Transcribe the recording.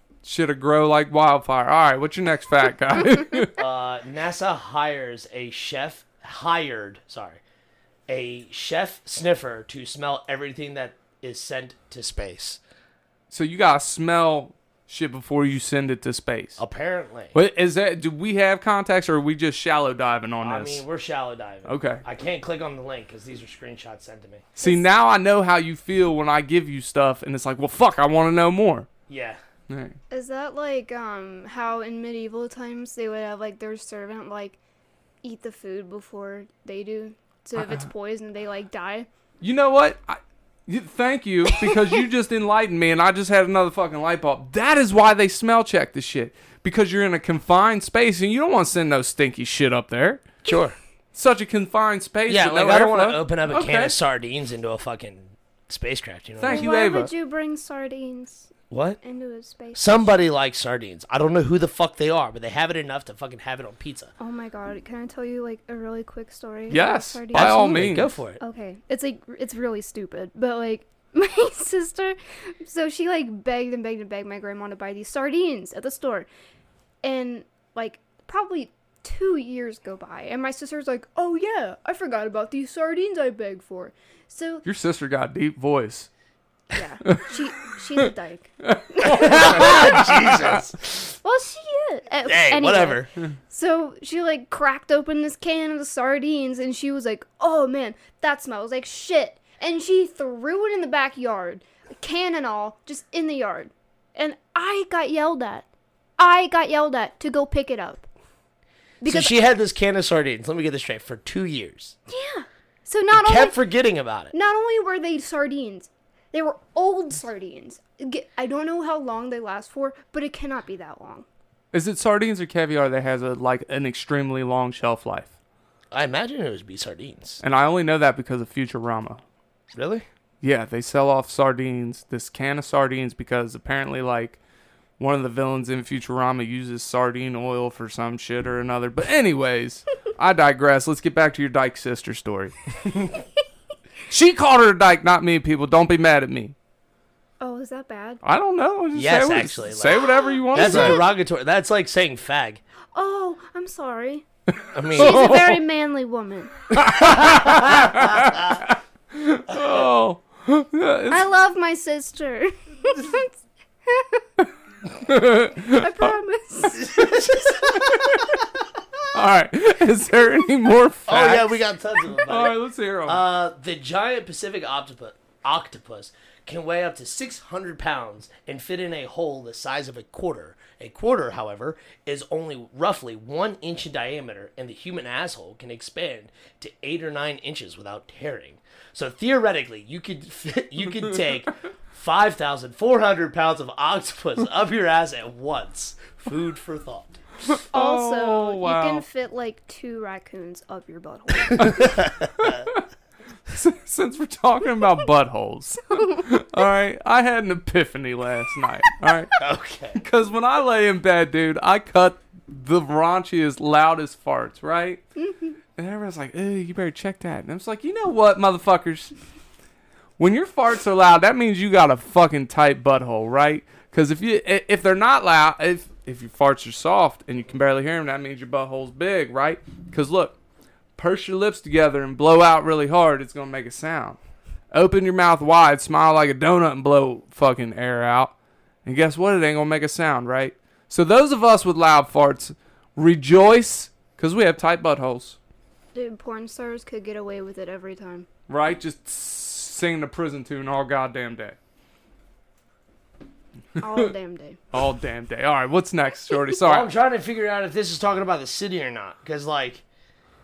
Shit'll grow like wildfire. All right, what's your next fact, guy? Uh, NASA hires a chef, hired, sorry, a chef sniffer to smell everything that is sent to space. so you gotta smell shit before you send it to space. Apparently. What is that? Do we have contacts, or are we just shallow diving on I this? mean, we're shallow diving. Okay. I can't click on the link because these are screenshots sent to me. See, now I know how you feel when I give you stuff, and it's like, well, fuck, I want to know more. Yeah. Right. Is that like um how in medieval times they would have like their servant like eat the food before they do? So if it's Uh-uh. poisoned, they like die. You know what? I, you, thank you because you just enlightened me, and I just had another fucking light bulb. That is why they smell check this shit because you're in a confined space and you don't want to send no stinky shit up there. Sure. Such a confined space. Yeah, with like no I don't want airflow. to open up a okay. can of sardines into a fucking spacecraft. You know what? I Thank mean? you, Why Ava. would you bring sardines What? into a space? Somebody likes sardines. I don't know who the fuck they are, but they have it enough to fucking have it on pizza. oh my god! Can I tell you like a really quick story? about Yes, sardines? by all Absolutely, means. go for it. Okay. It's like it's really stupid, but like my sister, so she like begged and begged and begged my grandma to buy these sardines at the store, and like probably two years go by, and my sister's like, "Oh yeah, I forgot about these sardines I begged for." So Your sister got a deep voice. yeah, she she's a dyke. Jesus. Well, she is. Uh, Hey, anyway. whatever. So she like cracked open this can of the sardines and she was like, "Oh man, that smells like shit." And she threw it in the backyard, can and all, just in the yard. And I got yelled at. I got yelled at to go pick it up. So Because she had this can of sardines. Let me get this straight. For two years, so not only kept forgetting about it. not only were they sardines, they were old sardines. G- I don't know how long they last for, but it cannot be that long. Is it sardines or caviar that has a like an extremely long shelf life? I imagine it would be sardines. And I only know that because of Futurama. Really? Yeah, they sell off sardines, this can of sardines, because apparently, like, one of the villains in Futurama uses sardine oil for some shit or another. But, anyways, I digress. Let's get back to your Dyke sister story. she called her a Dyke, not me, people. Don't be mad at me. Oh, is that bad? I don't know. Just Yes, say what- actually, like- say whatever you want to That's say. derogatory. That's like saying fag. Oh, I'm sorry. I mean, She's a very manly woman. Oh. I love my sister. I promise. All right. Is there any more oh facts? yeah, we got tons of them. All right, buddy. let's hear 'em. Uh, the giant Pacific octopus octopus can weigh up to 600 pounds and fit in a hole the size of a quarter. A quarter, however, is only roughly one inch in diameter, and the human asshole can expand to eight or nine inches without tearing. So theoretically, you could fit, you could take 5,400 pounds of octopus up your ass at once. Food for thought. Also, Oh, you wow. can fit like two raccoons up your butthole. Since we're talking about buttholes, all right, I had an epiphany last night, all right? Okay. Because when I lay in bed, dude, I cut the raunchiest, loudest farts, right? and everyone's like, ew, you better check that. And I'm just like, you know what, motherfuckers? When your farts are loud, that means you got a fucking tight butthole, right? Because if you i- if they're not loud, if if your farts are soft and you can barely hear them, that means your butthole's big, right? Because look, purse your lips together and blow out really hard, it's gonna make a sound. Open your mouth wide, smile like a donut, and blow fucking air out. And guess what? It ain't gonna make a sound, right? So those of us with loud farts, rejoice because we have tight buttholes, Dude, porn stars could get away with it every time. right? Just singing the prison tune all goddamn day, All damn day. all damn day. All right, what's next, Shorty? Well, I'm Sorry. trying to figure out if this is talking about the city or not, because like,